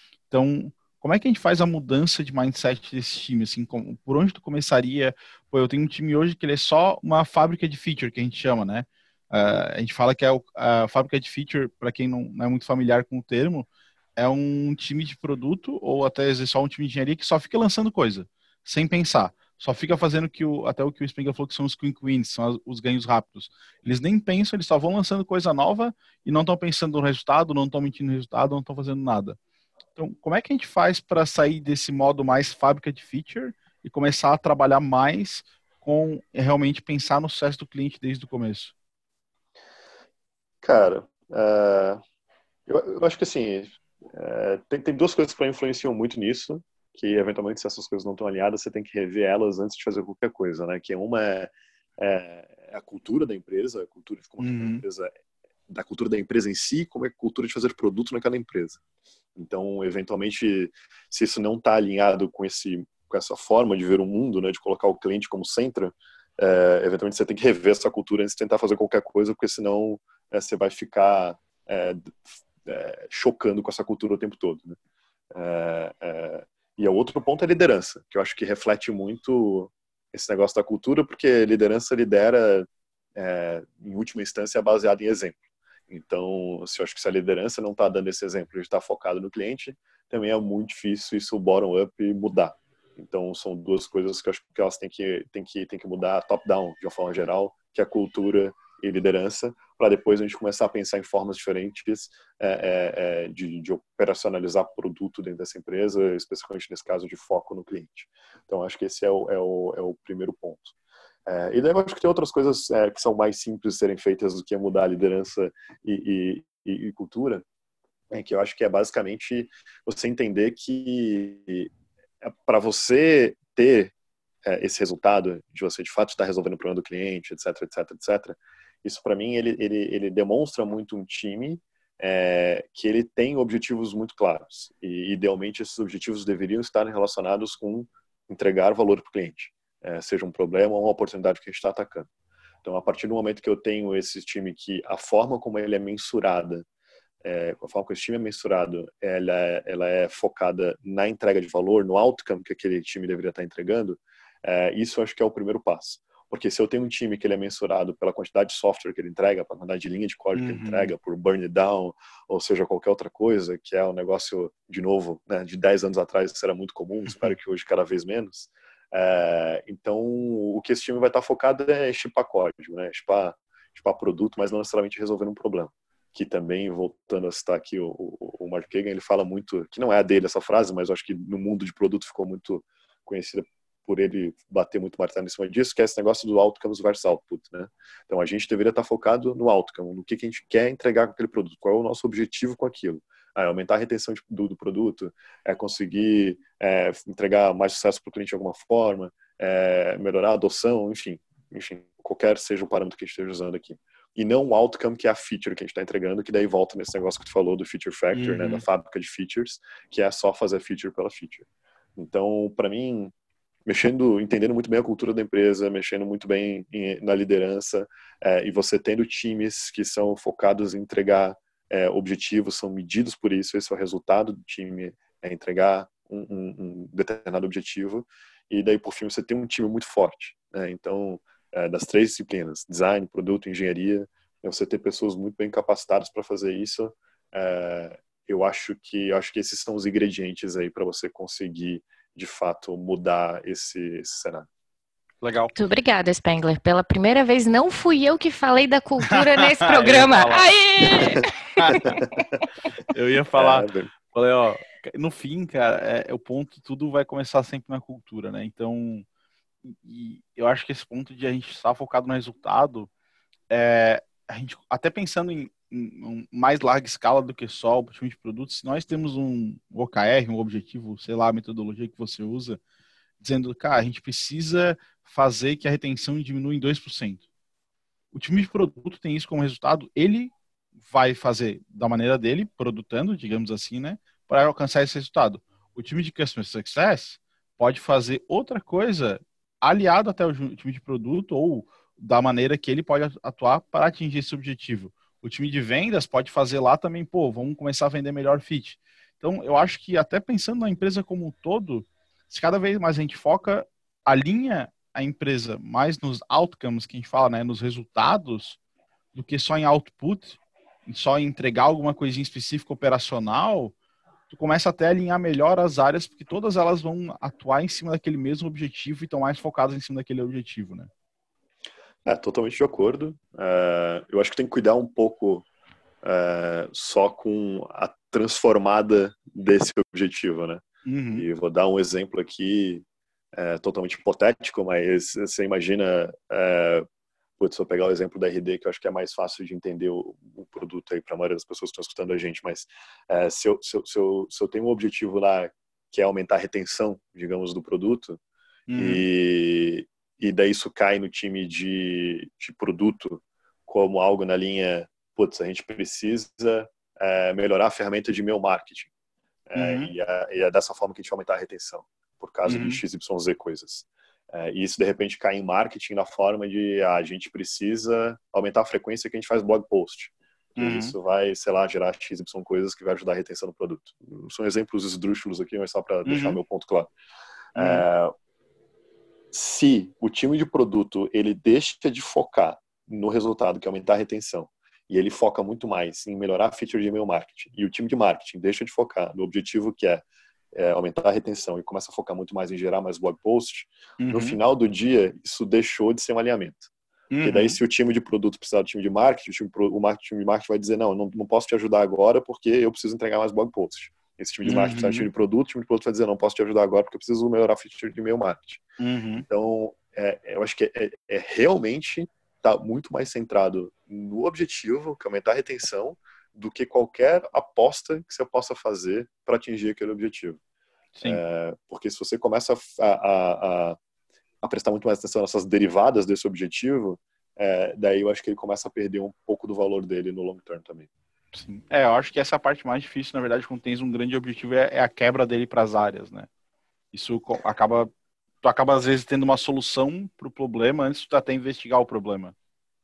Então, como é que a gente faz a mudança de mindset desse time? Assim, como, por onde tu começaria? Pô, eu tenho um time hoje que ele é só uma fábrica de feature, que a gente chama, né? Uh, a gente fala que é o, a fábrica de feature, para quem não, não é muito familiar com o termo, é um time de produto ou até só um time de engenharia que só fica lançando coisa, sem pensar. Só fica fazendo que o, até o que o Springer falou que são os quick wins, são os ganhos rápidos. Eles nem pensam, eles só vão lançando coisa nova e não estão pensando no resultado, não estão mentindo no resultado, não estão fazendo nada. Então, como é que a gente faz para sair desse modo mais fábrica de feature e começar a trabalhar mais com realmente pensar no sucesso do cliente desde o começo? Cara, uh, eu, eu, acho que assim, é, tem, tem duas coisas que influenciam muito nisso, que eventualmente se essas coisas não estão alinhadas, você tem que rever elas antes de fazer qualquer coisa, né? Que uma é, é, é a cultura da empresa, a cultura de como uhum. a empresa da cultura da empresa em si, como é a cultura de fazer produto naquela empresa. Então, eventualmente, se isso não está alinhado com esse com essa forma de ver o mundo, né, de colocar o cliente como centro, é, eventualmente você tem que rever essa cultura antes de tentar fazer qualquer coisa, porque senão é, você vai ficar é, é, chocando com essa cultura o tempo todo. Né? É, é, e o outro ponto é liderança, que eu acho que reflete muito esse negócio da cultura, porque liderança lidera, em última instância, baseado em exemplo. Então, se eu acho que se a liderança não está dando esse exemplo de estar tá focado no cliente, também é muito difícil isso bottom-up mudar. Então, são duas coisas que eu acho que elas têm que, têm que, têm que mudar top-down, de uma forma geral, que a cultura e liderança, para depois a gente começar a pensar em formas diferentes é, é, é, de, de, operacionalizar produto dentro dessa empresa, especificamente nesse caso de foco no cliente. Então, acho que esse é o, é o, é o primeiro ponto. É, e daí eu acho que tem outras coisas é, que são mais simples de serem feitas do que mudar a liderança e, e, e cultura, que eu acho que é basicamente você entender que para você ter esse resultado de você de fato estar resolvendo o problema do cliente, etc, etc, etc, isso para mim ele, ele, ele demonstra muito um time é, que ele tem objetivos muito claros e idealmente esses objetivos deveriam estar relacionados com entregar valor para o cliente, é, seja um problema ou uma oportunidade que a gente está atacando. Então, a partir do momento que eu tenho esse time que a forma como ele é mensurada, é, a forma como esse time é mensurado, ela é, ela é focada na entrega de valor, no outcome que aquele time deveria estar entregando, é, isso acho que é o primeiro passo. Porque se eu tenho um time que ele é mensurado pela quantidade de software que ele entrega, pela quantidade de linha de código uhum. que ele uhum. entrega, por burn down, ou seja, qualquer outra coisa, que é um negócio, de novo, né, de 10 anos atrás isso era muito comum, uhum. espero que hoje cada vez menos. É, então, o que esse time vai estar focado é chipar código, né, chipar, chipar produto, mas não necessariamente resolver um problema que também, voltando a citar aqui o, o, o Mark Kagan, ele fala muito, que não é a dele essa frase, mas eu acho que no mundo de produto ficou muito conhecida por ele bater muito martelo em cima disso, que é esse negócio do outcomes versus output, né? Então a gente deveria estar focado no outcome, no que, que a gente quer entregar com aquele produto, qual é o nosso objetivo com aquilo. Ah, é aumentar a retenção de, do, do, produto, é conseguir é, entregar mais sucesso para o cliente de alguma forma, é, melhorar a adoção, enfim, enfim, qualquer seja o parâmetro que a gente esteja usando aqui. e não o outcome que é a feature que a gente está entregando, que daí volta nesse negócio que tu falou do feature factor, uhum. né, da uhum. fábrica de features, que é só fazer feature pela feature. Então, para mim, mexendo, entendendo muito bem a cultura da empresa, mexendo muito bem em, na liderança, é, e você tendo times que são focados em entregar é, objetivos, são medidos por isso, esse é o resultado do time, é entregar um, um, um determinado objetivo, e daí por fim você tem um time muito forte. Né? Então, é, das três disciplinas, design, produto, engenharia, né, você ter pessoas muito bem capacitadas para fazer isso, é, eu acho que eu acho que esses são os ingredientes aí para você conseguir de fato mudar esse, esse cenário. Legal. Muito obrigada, Spengler. Pela primeira vez, não fui eu que falei da cultura nesse programa. Aí! eu ia falar. É, falei, ó, no fim, cara, é, é, o ponto, tudo vai começar sempre na cultura, né? Então, e eu acho que esse ponto de a gente estar focado no resultado, é, a gente até pensando em, mais larga escala do que só o time de produtos, se nós temos um OKR, um objetivo, sei lá, a metodologia que você usa, dizendo, cara, a gente precisa fazer que a retenção diminua em 2%. O time de produto tem isso como resultado, ele vai fazer da maneira dele, produtando, digamos assim, né, para alcançar esse resultado. O time de Customer Success pode fazer outra coisa aliado até o time de produto ou da maneira que ele pode atuar para atingir esse objetivo. O time de vendas pode fazer lá também, pô, vamos começar a vender melhor fit. Então, eu acho que até pensando na empresa como um todo, se cada vez mais a gente foca, alinha a empresa mais nos outcomes que a gente fala, né, nos resultados, do que só em output, só em entregar alguma coisinha específica operacional, tu começa até a alinhar melhor as áreas, porque todas elas vão atuar em cima daquele mesmo objetivo e estão mais focadas em cima daquele objetivo, né? É, totalmente de acordo. É, eu acho que tem que cuidar um pouco é, só com a transformada desse objetivo, né? Uhum. E vou dar um exemplo aqui é, totalmente hipotético, mas você imagina é, putz, vou pegar o exemplo da RD, que eu acho que é mais fácil de entender o, o produto aí para a maioria das pessoas que estão escutando a gente, mas se, eu, se, eu, se, eu, se eu tenho um objetivo lá que é aumentar a retenção, digamos, do produto, hum. e, e daí isso cai no time de, de produto como algo na linha, putz, a gente precisa é, melhorar a ferramenta de e-mail marketing. É, uhum. e, é, e, é, dessa forma que a gente vai aumentar a retenção, por causa uhum. de XYZ coisas. É, e isso de repente cai em marketing na forma de ah, a gente precisa aumentar a frequência que a gente faz blog post. Uhum. Isso vai, sei lá, gerar XY coisas que vai ajudar a retenção do produto. São exemplos esdrúxulos aqui, mas só para uhum. deixar meu ponto claro. Se o time de produto ele deixa de focar no resultado, que é aumentar a retenção, e ele foca muito mais em melhorar a feature de e-mail marketing, e o time de marketing deixa de focar no objetivo que é é, aumentar a retenção e começa a focar muito mais em gerar mais blog posts, uhum. no final do dia, isso deixou de ser um alinhamento. Uhum. Porque daí, se o time de produto precisar do time de marketing, o time, o marketing de marketing vai dizer: não, não, não posso te ajudar agora porque eu preciso entregar mais blog posts. Esse time de marketing uhum. time de produto, o time de produto vai dizer: não posso te ajudar agora porque eu preciso melhorar a feature de e-mail marketing. Uhum. Então, é, eu acho que é, é realmente está muito mais centrado no objetivo, que é aumentar a retenção, do que qualquer aposta que você possa fazer para atingir aquele objetivo. É, porque se você começa a, a, a, a, prestar muito mais atenção nessas derivadas desse objetivo, é, daí eu acho que ele começa a perder um pouco do valor dele no long term também. Sim. É, eu acho que essa é a parte mais difícil, na verdade, quando tens um grande objetivo, é, é a quebra dele para as áreas, né? Isso acaba, tu acaba às vezes tendo uma solução para o problema antes de tu até investigar o problema.